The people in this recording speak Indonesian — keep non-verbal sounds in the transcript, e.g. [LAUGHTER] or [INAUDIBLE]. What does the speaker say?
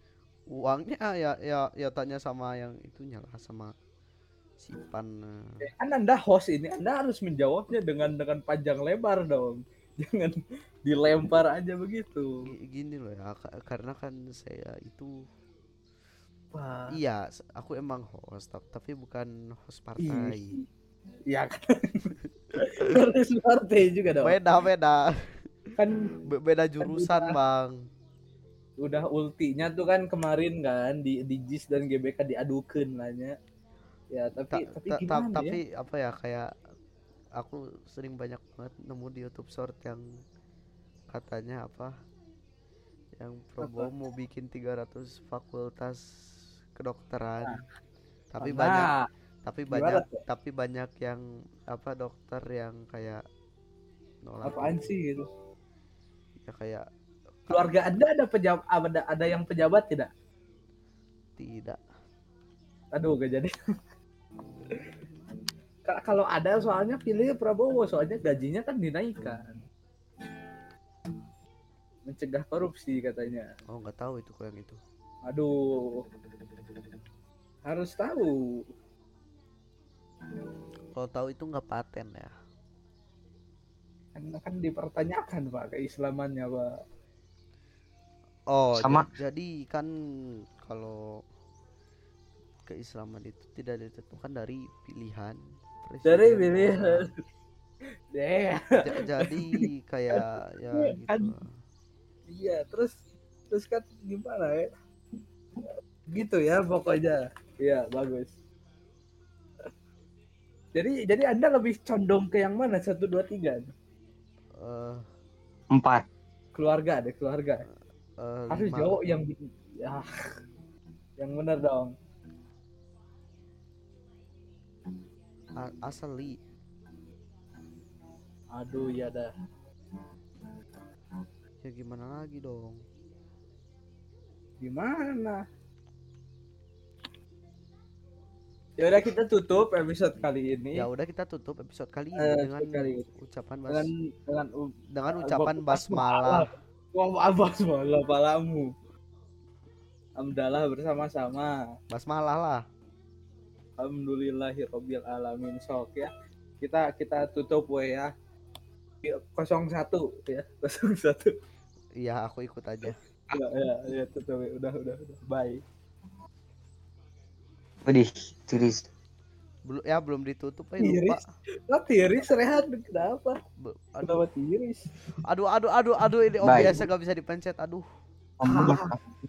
uangnya ya ya ya tanya sama yang itunya lah sama sipan eh. Kan Anda host ini, Anda harus menjawabnya dengan dengan panjang lebar dong. [LAUGHS] Jangan dilempar aja begitu. Gi- gini loh ya ka- karena kan saya itu Wah. iya s- aku emang host tap- tapi bukan host partai Iya kan. [LAUGHS] Harus partai juga dong. beda beda Kan Be- beda jurusan bang udah ultinya tuh kan kemarin kan di di JIS dan GBK diadukeun lahnya. Ya, Ta- tapi tapi ta- ta- gimana ya? tapi apa ya kayak aku sering banyak banget nemu di YouTube short yang katanya apa yang Prabowo mau bikin 300 fakultas kedokteran tapi Nah, banyak tapi gimana banyak tuh? tapi banyak yang apa dokter yang kayak nolak apaan gitu. sih gitu? ya kayak Keluarga Anda ada pejabat ada, ada yang pejabat tidak? tidak Aduh gak jadi. [LAUGHS] Ka- Kalau ada soalnya pilih Prabowo soalnya gajinya kan dinaikkan. Mencegah korupsi katanya. oh nggak tahu itu kok yang itu Aduh. Harus tahu. kalau tahu itu nggak paten ya Kan, kan dipertanyakan Pak keislamannya Pak. oh Sama. ja- jadi kan kalau keislaman itu tidak ditentukan dari pilihan presiden Dari orang. pilihan. Deh. Ja- jadi kayak ya Kan. gitu lah. Iya, terus terus kan gimana ya? Gitu ya pokoknya. Iya, bagus. Jadi jadi Anda lebih condong ke yang mana? Satu, dua, tiga? Eh, Empat. Keluarga deh, keluarga. eh, Harus lima. jawab yang ya, yang benar dong. A- asli Aduh, ya dah. ya gimana lagi dong Gimana? Ya udah kita tutup episode kali ini ya udah kita tutup episode kali ini Iya. Eh, dengan episode kali ini. ucapan bas dengan dengan um- dengan Gua ucapan kupas basmalah Wah, apa semua palamu. Alhamdulillah bersama-sama. basmalah lah Alhamdulillahirobbil alamin sok ya. Kita kita tutup we ya. 01 ya. [LAUGHS] 01. iya aku ikut aja Ya ya, ya tutup we. udah udah udah. Bye. Udih, tulis. belum ya belum ditutup eh, Iris. lupa Lah tiris Rehan kenapa? Be- aduh, Kenapa tiris? aduh aduh aduh aduh ini Baik. OBS gak bisa dipencet aduh Om,